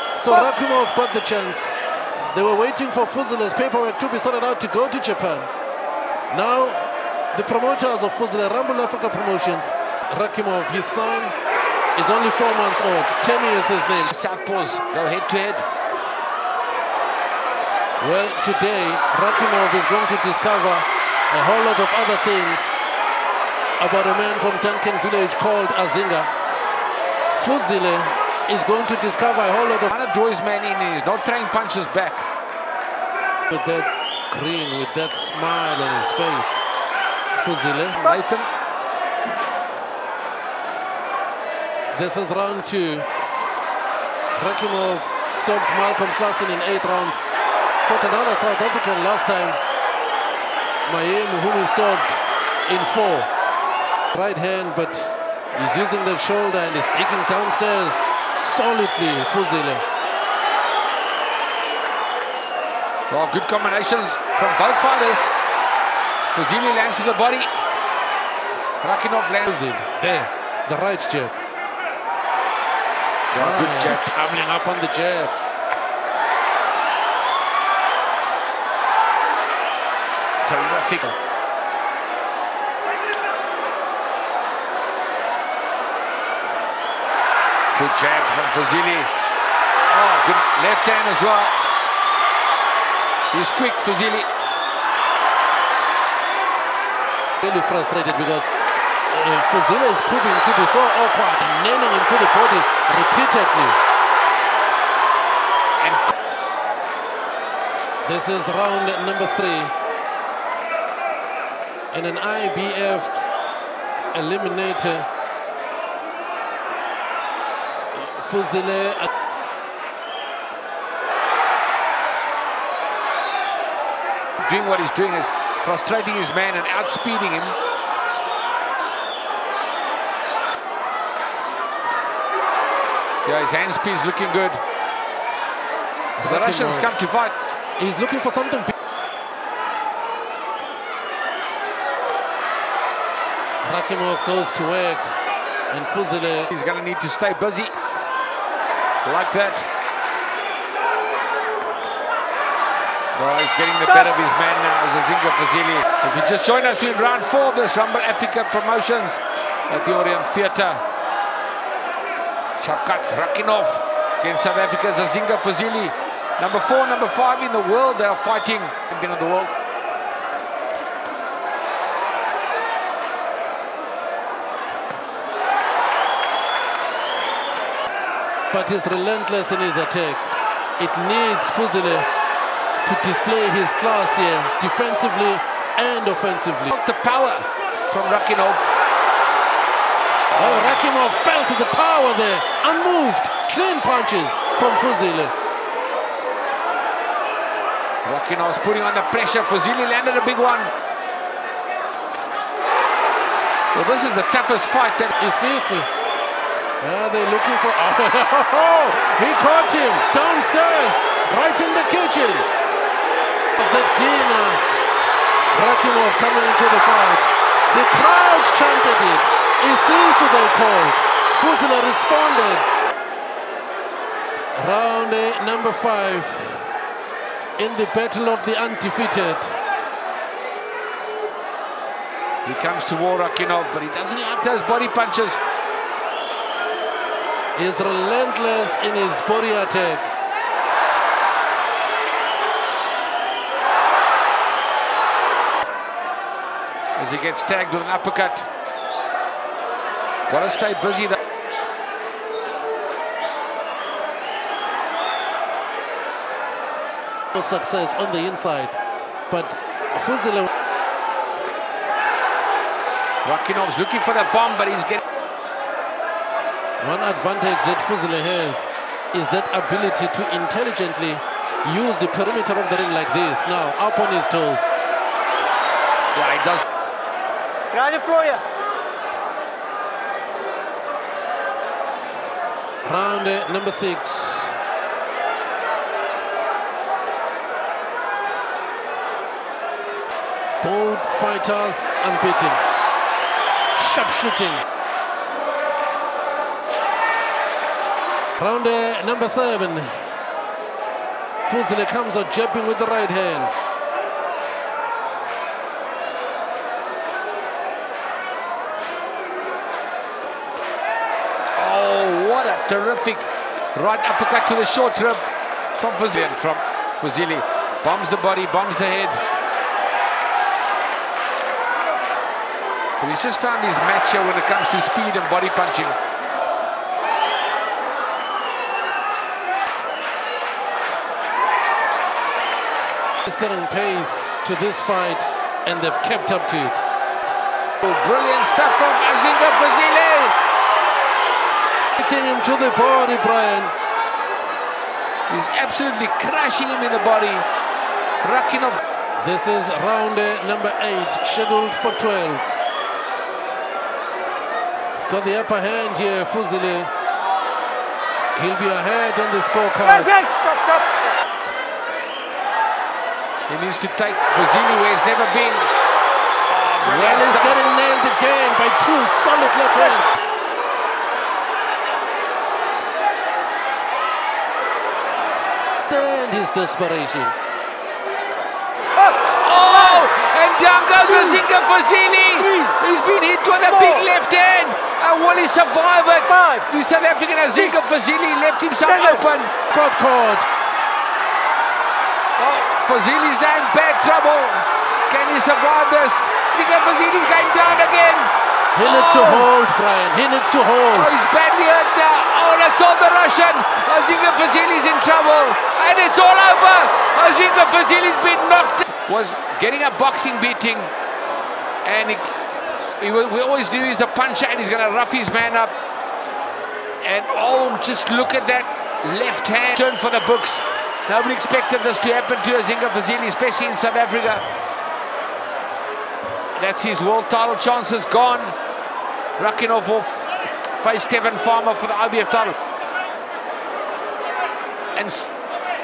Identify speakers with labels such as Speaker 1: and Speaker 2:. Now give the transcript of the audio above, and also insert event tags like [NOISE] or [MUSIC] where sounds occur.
Speaker 1: So Rakhimov got the chance. They were waiting for Fuzile's paperwork to be sorted out to go to Japan. Now, the promoters of Fuzile, Rumble Africa Promotions, Rakhimov, his son, is only four months old. Temi is his name.
Speaker 2: Southpaws go head to head.
Speaker 1: Well, today, Rakhimov is going to discover a whole lot of other things about a man from Duncan village called Azinga. Fuzile is going to discover a whole lot of...
Speaker 2: Trying to draw his man in, he's not throwing punches back.
Speaker 1: With that grin, with that smile on his face. Fuzile.
Speaker 2: Latham.
Speaker 1: This is round two. Rakhimov stopped Malcolm Klassen in eight rounds. Fought another South African last time. Mayem, whom he stopped in four. Right hand, but he's using the shoulder and is digging downstairs solidly, Fuzile.
Speaker 2: Well, good combinations from both fighters. Fuzile lands to the body. Rakhimov lands.
Speaker 1: Fuzile, there, the right jab.
Speaker 2: Well, good
Speaker 1: Ah,
Speaker 2: jab.
Speaker 1: he's coming up on the jab.
Speaker 2: Terrific. Good jab from Fuzile. Oh, good left hand as well. He's quick, Fuzile.
Speaker 1: Really frustrated because uh, Fuzile is proving to be so awkward and nailing him to the body repeatedly.
Speaker 2: And
Speaker 1: This is round number three in an IBF eliminator. Fuzile
Speaker 2: doing what he's doing is frustrating his man and outspeeding him. Yeah, his hand is looking good. The Russians come to fight.
Speaker 1: He's looking for something big. Rakhimov goes to work and Fuzile
Speaker 2: He's going to need to stay busy like that. Oh, he's getting the better of his man now, Zazinga Fuzile. If you just join us in round four of this Rumble Africa Promotions at the Orient Theatre. Shavkat Rakhimov against South Africa's Zazinga Fuzile. Number four, number five in the world, they are fighting. Champion of the world.
Speaker 1: But he's relentless in his attack. It needs Fuzile to display his class here, defensively and offensively.
Speaker 2: The power from Rakhimov.
Speaker 1: Oh, Rakhimov fell to the power there, unmoved, clean punches from Fuzile.
Speaker 2: Rakhimov's putting on the pressure. Fuzile landed a big one. Well, this is the toughest fight that
Speaker 1: Isisu. Yeah, they're looking for. [LAUGHS] Oh, he caught him downstairs, right in the kitchen. As the Dina Rakhimov coming into the fight. The crowd chanted it. Isisu they called. Fuzile responded. Round eh, number five in the battle of the undefeated.
Speaker 2: he comes to war, Rakhimov, but he doesn't like those body punches.
Speaker 1: He's relentless in his body attack.
Speaker 2: As he gets tagged with an uppercut. Got to stay busy. though.
Speaker 1: success on the inside. But Fuzile
Speaker 2: Rakhimov's looking for the bomb, but he's getting.
Speaker 1: One advantage that Fuzile has is that ability to intelligently use the perimeter of the ring like this. Now, up on his toes.
Speaker 2: Yeah, he does.
Speaker 3: Get on the.
Speaker 1: Round uh, number six. Both fighters unbeaten. Sharp shooting. Round number seven. Fuzile comes out jumping with the right hand.
Speaker 2: Oh, what a terrific right uppercut to the short rib from Fuzile. From Fuzile. Bombs the body, bombs the head. But he's just found his match here when it comes to speed and body punching.
Speaker 1: Mastering pace to this fight and they've kept up to it.
Speaker 2: Brilliant stuff from Azinga Fuzile.
Speaker 1: Taking him to the body, Brian.
Speaker 2: He's absolutely crashing him in the body. Rakhimov.
Speaker 1: This is round uh, number eight, scheduled for 12. He's got the upper hand here, Fuzile. He'll be ahead on the scorecard.
Speaker 3: Hey, stop, stop.
Speaker 2: He needs to take Fuzile where he's never been. Oh,
Speaker 1: Well, he's
Speaker 2: stuff.
Speaker 1: getting nailed again by two solid left hands. And his desperation.
Speaker 2: Oh, oh and down goes Azinga Fuzile. He's been hit with a big left hand. And will he survive it?
Speaker 3: Five.
Speaker 2: The South African uh, Azinga Fuzile left himself
Speaker 3: Seven.
Speaker 2: open.
Speaker 1: Got caught.
Speaker 2: Oh, Fuzile's now in bad trouble. Can he survive this? Azinga Fuzile's going down again.
Speaker 1: He needs to
Speaker 2: Oh.
Speaker 1: hold, Brian. He needs to hold.
Speaker 2: Oh,
Speaker 1: hold.
Speaker 2: he's badly hurt now. Oh, I saw the Russian. Azinga Fuzile's in trouble. And it's all over. Azinga Fuzile's been knocked. Was getting a boxing beating. And he, he, wa- we always knew he's a puncher and he's going to rough his man up. And oh, just look at that left hand turn for the books. Nobody expected this to happen to Azinga Fuzile, especially in South Africa. That's his world title chances gone. Rakhimov will face Tevin Farmer for the IBF title. And